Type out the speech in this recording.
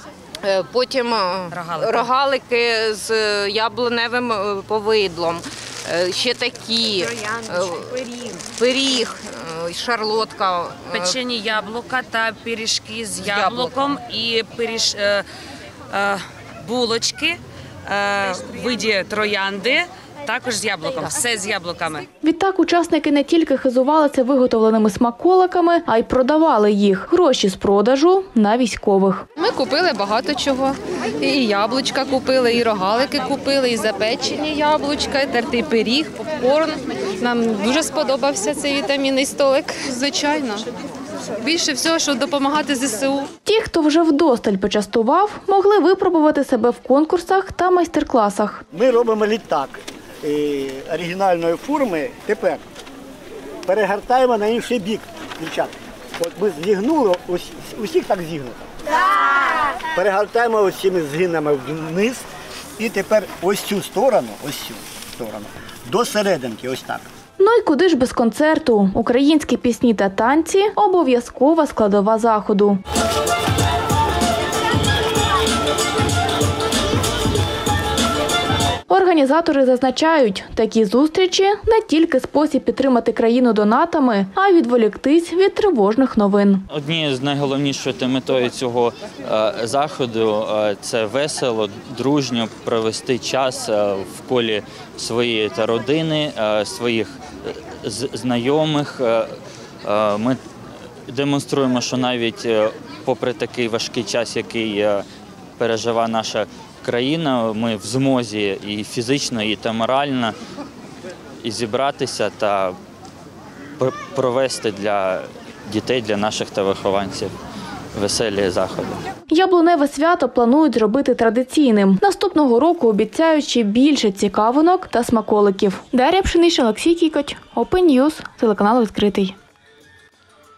Е, Потім е, рогалики. з яблуневим е, повидлом. Е, Ще такі е, пиріг, е, шарлотка. Печені яблука та пиріжки з яблуком. і пиріж, булочки в виді троянди, також з яблуком. Все з яблуками. Відтак учасники не тільки хизувалися виготовленими смаколиками, а й продавали їх. Гроші з продажу на військових. Ми купили багато чого. І яблучка купили, і рогалики купили, і запечені яблучка, і тертий пиріг, попкорн. Нам дуже сподобався цей вітамінний столик. Звичайно. Більше всього, щоб допомагати ЗСУ. Ті, хто вже вдосталь почастував, могли випробувати себе в конкурсах та майстер-класах. Ми робимо літак е, оригінальної форми. Тепер перегортаємо на інший бік. От ми зігнули, усіх так зігнуто. Перегортаємо ось цими згинами вниз. І тепер ось цю сторону, ось цю сторону, до серединки, ось так. Ну і куди ж без концерту? Українські пісні та танці обов'язкова складова заходу. Організатори зазначають, такі зустрічі не тільки спосіб підтримати країну донатами, а й відволіктись від тривожних новин. Однією з найголовнішою метою цього е, заходу е, це весело, дружньо провести час е, в колі своєї та родини, своїх знайомих. Ми демонструємо, що навіть попри такий важкий час, який переживає наша країна, ми в змозі і фізично, і та морально і зібратися та пр- провести для дітей, для наших та вихованців веселі заходи. Яблуневе свято планують зробити традиційним. Наступного року обіцяють ще більше цікавинок та смаколиків. Дар'я Пшенична, Олексій Кікоть, Open News, телеканал відкритий.